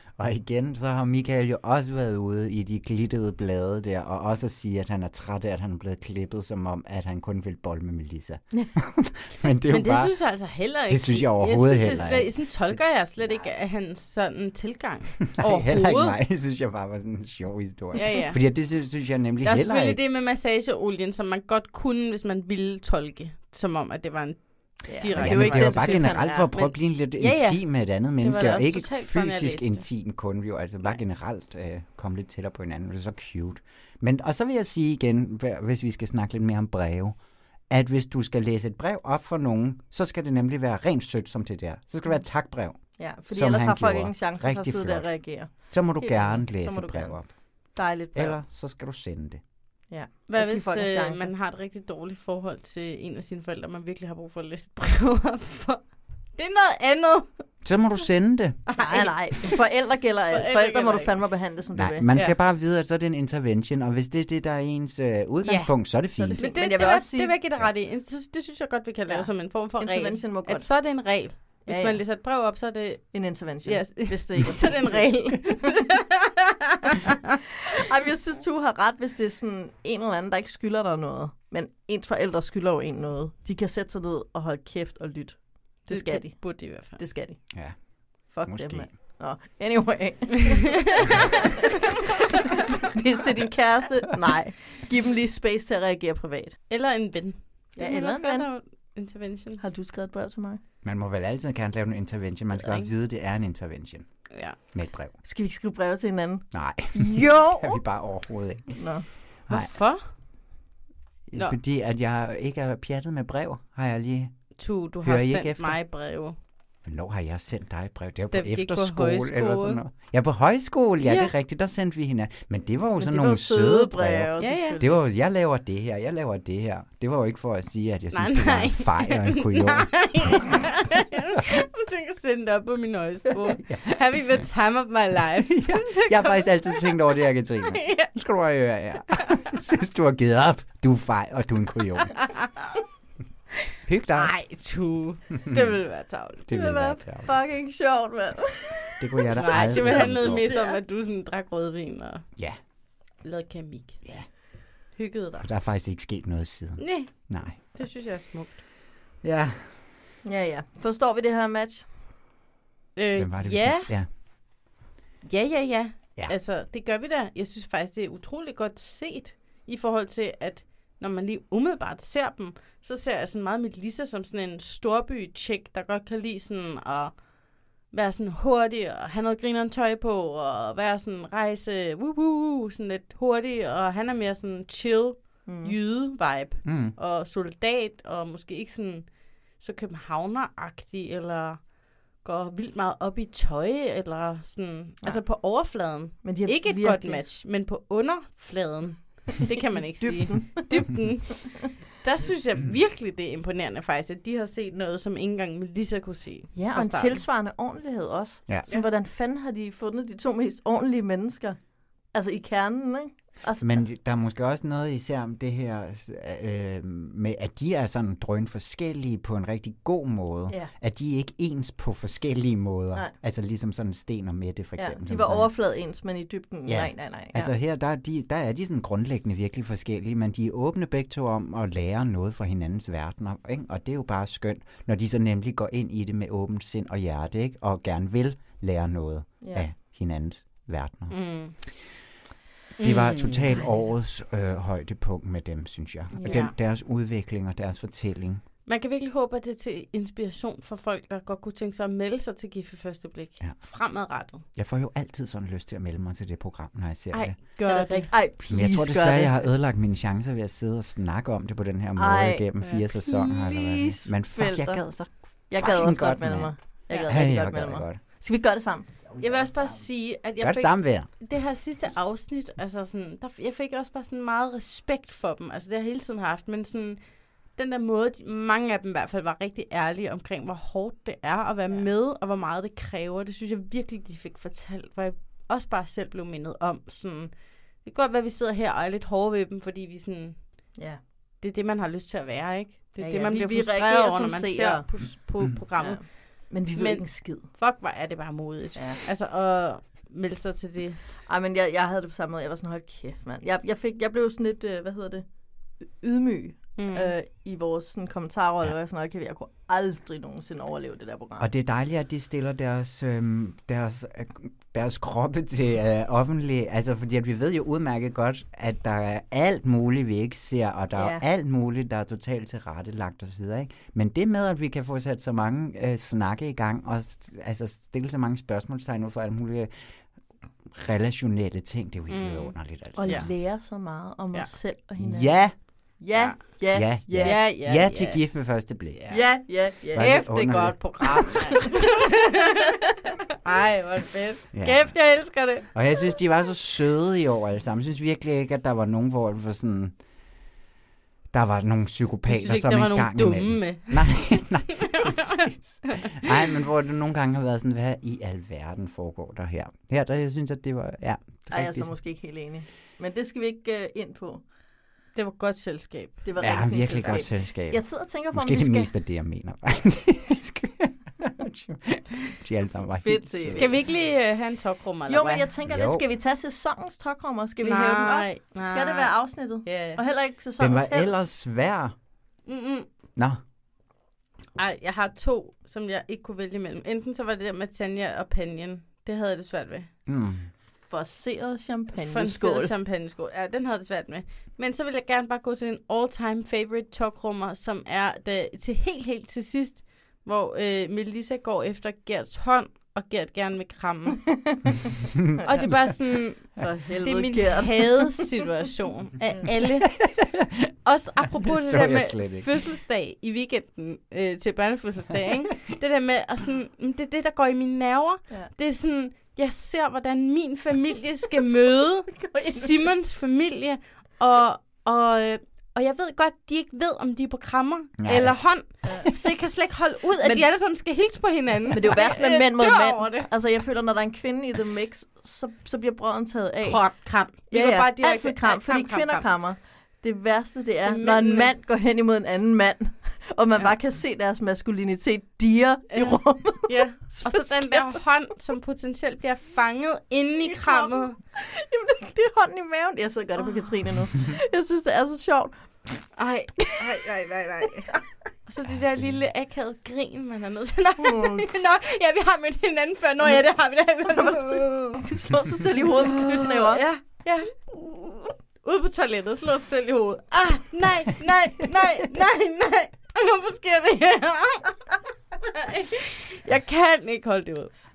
Og igen, så har Michael jo også været ude i de glittede blade der, og også at sige, at han er træt af, at han er blevet klippet, som om, at han kun vil bold med Melissa. Men det, er jo Men det bare, synes jeg altså heller ikke. Det synes jeg overhovedet jeg heller slet, ikke. Sådan tolker jeg slet ikke af hans sådan tilgang. Nej, heller ikke mig. Det synes jeg bare var sådan en sjov historie. Ja, ja. Fordi det synes, synes jeg nemlig Der er heller selvfølgelig ikke. ikke. det med massageolien, som man godt kunne, hvis man ville tolke, som om, at det var en direkte... Ja, men det er jo bare generelt for at prøve at blive lidt Ja, ja. intim med et andet Det menneske, var da og også ikke totalt sådan, jeg læste fysisk det. intim kun, jo, altså bare generelt øh, komme lidt tættere på hinanden, det er så cute. Men, og så vil jeg sige igen, hver- hvis vi skal snakke lidt mere om breve, at hvis du skal læse et brev op for nogen, så skal det nemlig være rent sødt som det der. Så skal det være et takbrev. Ja, fordi som ellers han har folk gjorde. ingen chance for at Rigtig sidde der og flot. reagere. Så må du Helt gerne enig. Så læse må et du brev gerne. op. Dejligt brev. Eller så skal du sende det. Ja. Hvad At give hvis folk en øh, chance. man har et rigtig dårligt forhold til en af sine forældre, man virkelig har brug for at læse et brev op for? Det er noget andet. Så må du sende det. Nej, nej. Forældre gælder alt. Forældre Forældre, Forældre må gælder du ikke. fandme behandle, som du Nej, vil. man skal bare vide, at så er det en intervention, og hvis det er det, der er ens øh, udgangspunkt, så er det fint. Men det, Men men jeg jeg vil det, vil også sige- det vil jeg give dig ret i. En- så- Det synes jeg godt, vi kan lave Ja. ja. som en form for Intervention regel. må godt. At så er det en regel. Hvis ja, Ja, ja. ja. man læser et brev op, så er det... En intervention, Yes. hvis det ikke er så er det en regel. Ej, men jeg synes, du har ret, hvis det er sådan en eller anden, der ikke skylder dig noget. Men ens forældre skylder jo en noget. De kan sætte sig ned og holde kæft og lytte. Det, Det skal kan- de. Burde de i hvert fald. Det skal de. Ja. Fuck Måske. dem, mand. Nå, anyway. hvis det er din kæreste, nej. Giv dem lige space til at reagere privat. Eller en ven. Ja, Det må eller også en godt ven. være Intervention. Har du skrevet et brev til mig? Man må vel altid gerne lave en intervention. Man skal ved bare ikke. vide, at det er en intervention Ja. med et brev. Skal vi ikke skrive breve til hinanden? Nej, Jo! det kan vi bare overhovedet ikke. Nå. Nej, Hvorfor? Nå. fordi at jeg ikke er pjattet med brev, har jeg lige... Tu, du Hører har I ikke sendt efter? mig breve. Hvornår har jeg sendt dig et brev? Det var på Da vi gik på efterskole eller højskole. sådan noget. Ja, på højskole, ja, Ja. det er rigtigt. Der sendte vi hinanden. Men det var jo Men sådan det var nogle jo søde søde breve, breve. selvfølgelig. Det var jo, jeg laver det her, jeg laver det her. Det var jo ikke for at sige, at jeg Nej, synes, det var en nej. fejl og en kujon. Jeg tænker at sende det op på min højskole. Having the time of my life. Jeg har faktisk altid tænkt over det her, Katrine. Nu skal du bare høre her. Jeg synes, du har givet op. Du er fej, og du er en kujon. Hyg dig. Nej, tu. Det ville være tavligt. Det ville være tavligt. fucking sjovt, mand. Det kunne jeg da Nej, det vil aldrig handle komme mest om, at du sådan drak rødvin og Ja. lavede keramik. Ja. hyggede dig. Der er faktisk ikke sket noget siden. Nej. Nej. Det synes jeg er smukt. Ja. Ja, ja. Forstår vi det her match? Øh, Hvem var det, vi ja. snakkede- ja. Ja, ja, ja. Ja. Altså, det gør vi da. Jeg synes faktisk, det er utrolig godt set i forhold til, at når man lige umiddelbart ser dem, så ser jeg sådan meget Melissa som sådan en storby chick der godt kan lide sådan at være sådan hurtig og have noget grineren tøj på og være sådan rejse woo, woo, woo, sådan lidt hurtig og han er mere sådan chill mm. jyde vibe Mm. og soldat og måske ikke sådan så københavneragtig eller går vildt meget op i tøj eller sådan altså på overfladen men de har ikke et godt virkelig- match men på underfladen det kan man ikke sige dybden der synes jeg virkelig det er imponerende faktisk at de har set noget som ikke engang Melissa kunne se Ja, fra og en starten. tilsvarende ordentlighed også. Ja. Sådan, hvordan fanden har de fundet de to mest ordentlige mennesker? Altså i kernen, ikke? Altså, Men der er måske også noget især om det her øh, med, at de er sådan drøn forskellige på en rigtig god måde. Ja. At de er ikke ens på forskellige måder. Nej. Altså ligesom sådan Sten og Mette for ja, eksempel. som de var sådan- overflade ens, men i dybden, ja. nej, nej, nej. Ja. Altså her, der er, de, der er de sådan grundlæggende virkelig forskellige, men de er åbne begge to om at lære noget fra hinandens verdener, ikke? og det er jo bare skønt, når de så nemlig går ind i det med åbent sind og hjerte, ikke? og gerne vil lære noget Ja. ja. af hinandens verdener. Mm. Det var Mm. totalt årets øh, højdepunkt med dem, synes jeg. Ja. Ja. Den, deres udvikling og deres fortælling. Man kan virkelig håbe, at det er til inspiration for folk, der godt kunne tænke sig at melde sig til Gift i første blik. Ja. Fremadrettet. Jeg får jo altid sådan lyst til at melde mig til det program, når jeg ser Ej, det. gør Er det det. rigtigt? Ej, Men jeg please gør tror desværre, det. jeg har ødelagt mine chancer ved at sidde og snakke om det på den her måde Ej, Ej, igennem ja, fire sæsoner. Eller hvad. det er. please Men fuck, meld jeg dig. gad så Jeg gad fucking også godt melde mig. Jeg gad rigtig jeg godt melde gad mig. godt. Skal vi gøre det sammen? Jeg vil også bare sige, at jeg Gør det sammen, venner. det her sidste afsnit, altså sådan, der, jeg fik også bare sådan meget respekt for dem. Altså det har jeg hele tiden haft, men sådan, den der måde, de, mange af dem i hvert fald var rigtig ærlige omkring, hvor hårdt det er at være ja. med, og hvor meget det kræver. Det synes jeg virkelig, de fik fortalt, hvor jeg også bare selv blev mindet om. Sådan, det kan godt være, at vi sidder her og er lidt hårde ved dem, fordi vi sådan, Ja. det er det, man har lyst til at være, ikke? Det er Ja, det, ja, man vi- bliver vi frustreret reagerer over, når man som seere. ser på, på Mm. programmet. Ja. Men vi ved ikke en skid. Fuck, hvor er det bare modigt. Ja. Altså at melde sig til det. Ej, men jeg, jeg havde det på samme måde. Jeg var sådan, hold kæft, mand. Jeg, jeg, fik, jeg blev sådan lidt, øh, hvad hedder det, ydmyg mm. øh, i vores sådan, kommentarrolle. Ja. Og jeg, var sådan, okay, jeg kunne aldrig nogensinde overleve det der program. Og det er dejligt, at de stiller deres, øhm, deres, øh, deres kroppe til øh, offentlig. Altså, fordi at vi ved jo udmærket godt, at der er alt muligt, vi ikke ser, og der ja. Ja. er alt muligt, der er totalt tilrettelagt osv. Ikke? Men det med, at vi kan få sat så mange øh, snakke i gang, og s- altså, stille så mange spørgsmålstegn ud for alle mulige øh, relationelle ting, det er jo helt Mm. mm. underligt. Altså. Og lære så meget om os selv og hinanden. Ja. Ja, ja, ja, ja, ja, ja, ja til gift ved første blik. Ja, ja, ja. Hvor er det Kæft, det er underligt. godt program. mand. Ej, hvor er det fedt. Ja. Kæft, jeg elsker det. Og jeg synes, de var så søde i år alle sammen. Jeg synes virkelig ikke, at der var nogen, hvor det var sådan... Der var nogle psykopater, Jeg synes ikke, som der var en nogen gang dumme imellem. med. Nej, nej, præcis. Nej, men hvor det nogle gange har været sådan, hvad i alverden foregår der her? Her, der jeg synes, at det var... Ja, Ej, jeg er altså, så måske ikke helt enig. Men det skal vi ikke øh, ind på. Det var godt selskab. Det var Ja, rigtig fint virkelig godt selskab. Jeg sidder og tænker på, Måske om vi det skal... mest af det, jeg mener, faktisk. de alle sammen var helt Fedt, det er søde. Skal vi ikke lige øh, have en tokrummer, eller Jo, hvad? men jeg tænker lidt, Jo. skal vi tage sæsonens tokrummer? Skal vi Nej, hæve den op? nej. Skal det være afsnittet? Yeah. Og heller ikke Den sæsonens var helst? ellers svær. Mm-mm. Nå, Mm, Ej, jeg har to, som jeg ikke kunne vælge imellem. Enten så var det der med Tanja og Panjen. Det havde jeg det svært ved. mm. Forseret champagne. Fonseret champagneskål. Ja, den havde jeg det svært med. Men så vil jeg gerne bare gå til en all-time favorite tokrummer, som er da, til helt, helt til sidst, hvor øh, Melissa går efter Gerts hånd, og Gert gerne vil kramme. og det er bare sådan, For det er helvede, min Gert. hadesituation af alle. Også apropos Det det, så det jeg der slet med ikke. fødselsdag i weekenden øh, til børnefødselsdag, ikke? det der med, at sådan, "Mm, det er det, der går i mine nerver. Ja. Det er sådan, jeg ser, hvordan min familie skal møde Simons familie, og, og, øh, og jeg ved godt, de ikke ved, om de er på krammer Nej. eller hånd, så jeg kan slet ikke holde ud, at Men- men, de alle sammen skal hilse på hinanden. Men det er jo værst med Jeg mænd mod dør over mænd. det. Altså, jeg føler, når der er en kvinde i The Mix, så, så bliver brøden taget af. Kram, kram. Vi Ja, går ja. bare Bare direkte- Altid kram, Ja, kram, fordi kram, kvinder kram. krammer. Det værste, det er, Det er når en mændene. mand går hen imod en anden mand, og man ja. bare kan se deres maskulinitet dire i rummet. Ja, Så og så den der hånd, som potentielt bliver fanget inde i krammet. Jamen, det, lige hånden i maven. Jeg sidder og gør det på Katrine nu. Jeg synes, det er så sjovt. Ej, nej, nej, nej, nej. Og så det der lille akavet grin, man er nødt til. Nå, Mm. nå, ja, vi har mødt hinanden før. Nå ja, det har vi da. Du slår sig selv i hovedet med knytnæver. Ja, ja. Ude på toilettet, slår sig selv i hovedet. Ah, nej, nej, nej, nej, nej. Hvorfor sker det her? Jeg kan ikke holde det ud.